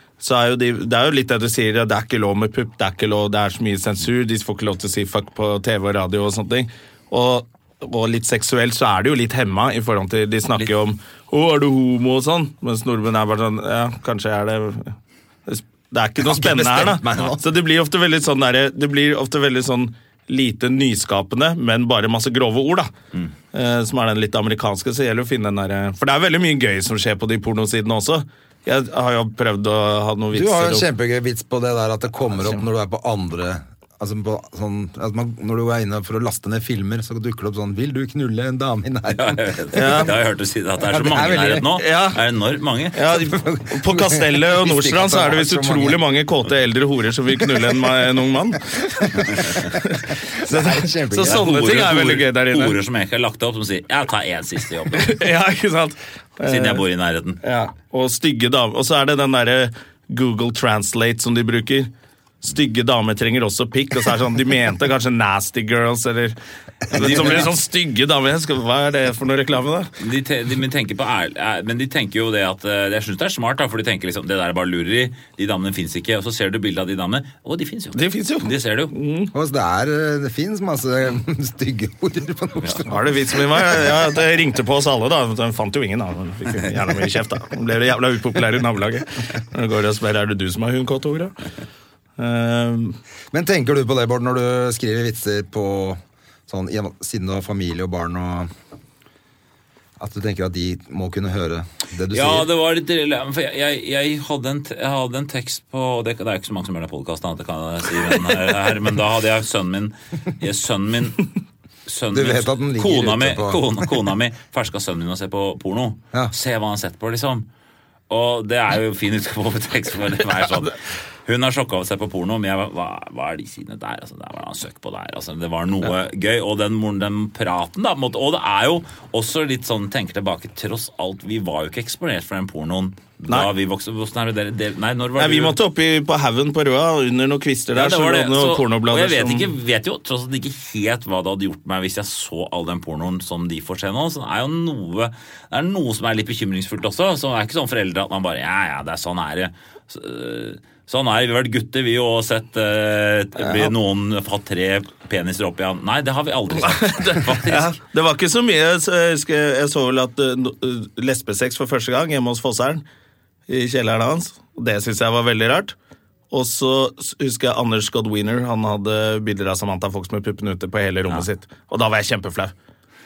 Så er jo de, det er jo litt det du sier, det er ikke lov med pupp, det er ikke lov, det er så mye sensur, de får ikke lov til å si fuck på TV og radio og sånne ting. Og, og litt seksuelt så er det jo litt hemma i forhold til De snakker jo om 'Å, er du homo?' og sånn, mens nordmenn er bare sånn Ja, kanskje er det Det er ikke noe Jeg har ikke spennende her, bestemt meg da. nå. Så det blir ofte veldig sånn derre- Det blir ofte veldig sånn lite nyskapende, men bare masse grove ord, da. Mm. Eh, som er den litt amerikanske, så gjelder det å finne den derre For det er veldig mye gøy som skjer på de pornosidene også. Jeg har jo prøvd å ha noen Du vitser. har jo en opp. kjempegøy vits på det der at det kommer opp når du er på andre Altså på, sånn, at man, Når du er inne for å laste ned filmer, så dukker det opp sånn 'Vil du knulle en dame i Ja, nærheten?' jeg vet det. Det har jeg hørt du si, at det er Ja, så det er mange veldig- der nå. Ja. Det er enormt mange. ja, på Kastellet og Nordstrand så er det visst Visste ikke at det var så mange. utrolig mange kåte eldre horer som vil knulle en, ma- en ung mann. Det er kjempegøy. Så sånne ting er veldig gøy der inne. Horer som jeg ikke har lagt opp, som sier 'jeg tar én siste jobb', Ja, ikke sant? siden Eh. jeg bor i nærheten. Ja, og stygge damer. Og så er det den derre Google Translate som de bruker. Stygge damer trenger også pikk. Og så er det sånn, De mente kanskje Nasty Girls eller men så blir det sånn stygge damer. Jeg skal- Hva er det for noe reklame, da? De, te, de, men, tenker på ærl, æ- men de tenker jo det at eh, Jeg syns det er smart, da, for de tenker liksom det der er bare lureri. De damene fins ikke. Og så ser du bildet av de damene. Å, de fins jo. De finnes jo. De ser du jo. Og så Det, er, eh, det fins masse stygge horer på norsk. Har du vits med meg? Ja, det ringte på oss alle, da. Den fant jo ingen, da. Den Fikk jo jævla mye kjeft, da. Den Ble det jævla upopulær i nabolaget. Når det går og spør, Er det du som har hundkåt, Ora? Ehm, Men tenker du på det, Bård, når du skriver vitser på sånn, i- siden du har familie og barn og At du tenker at de må kunne høre det du Ja, sier? det var litt dilemma, for jeg, jeg, jeg, hadde en, t- jeg hadde en tekst på og det, det er jo ikke så mange som gjør den podkasten, det kan jeg si, men, her, her, men da hadde jeg sønnen min jeg, Sønnen min sønnen Du min- vet at den ligger kona ute mi, på- kona, kona mi ferska sønnen min og ser på porno. Ja. Se hva han har sett på, liksom. Og det er jo fin utgave på tekst. For det er sånn. Hun er sjokka over å se på porno, men jeg, var- hva, hva er de sidene der? Altså, der var han søkt på der. Altså, det var noe gøy. Og den, mor- den praten, da. på en måte. Og det er jo også litt sånn tenker tilbake, tross alt, vi var jo ikke eksponert for den pornoen da Nei. vi vokste opp. Hvordan er det dere del- Nei, når var Nei, Vi du- måtte opp i, på haugen på Røa, under noen kvister der. Ja, det så var lå det. det noen Så- og pornoblader jeg vet, som- ikke, vet jo tross alt ikke helt hva det hadde gjort meg hvis jeg så all den pornoen som de får se nå. Så det er jo noe, det er noe som er litt bekymringsfullt også. Så det er ikke sånn foreldre at man bare Ja, ja, det er sånn er det. Så, øh, Sånn er det. Vi har vært gutter, vi, og sett øh, blir noen hatt tre peniser opp i han. Nei, det har vi aldri sett, Ja, faktisk. det var ikke så mye. så Jeg, husker, jeg så vel at eh, no- eh, lesbesex for første gang hjemme hos Fosseren. I kjelleren hans. Og Det syns jeg var veldig rart. Og så s- husker jeg Anders Godwiner. Han hadde bilder av Samantha Fox med puppene ute på hele rommet sitt. Og da var jeg kjempeflau.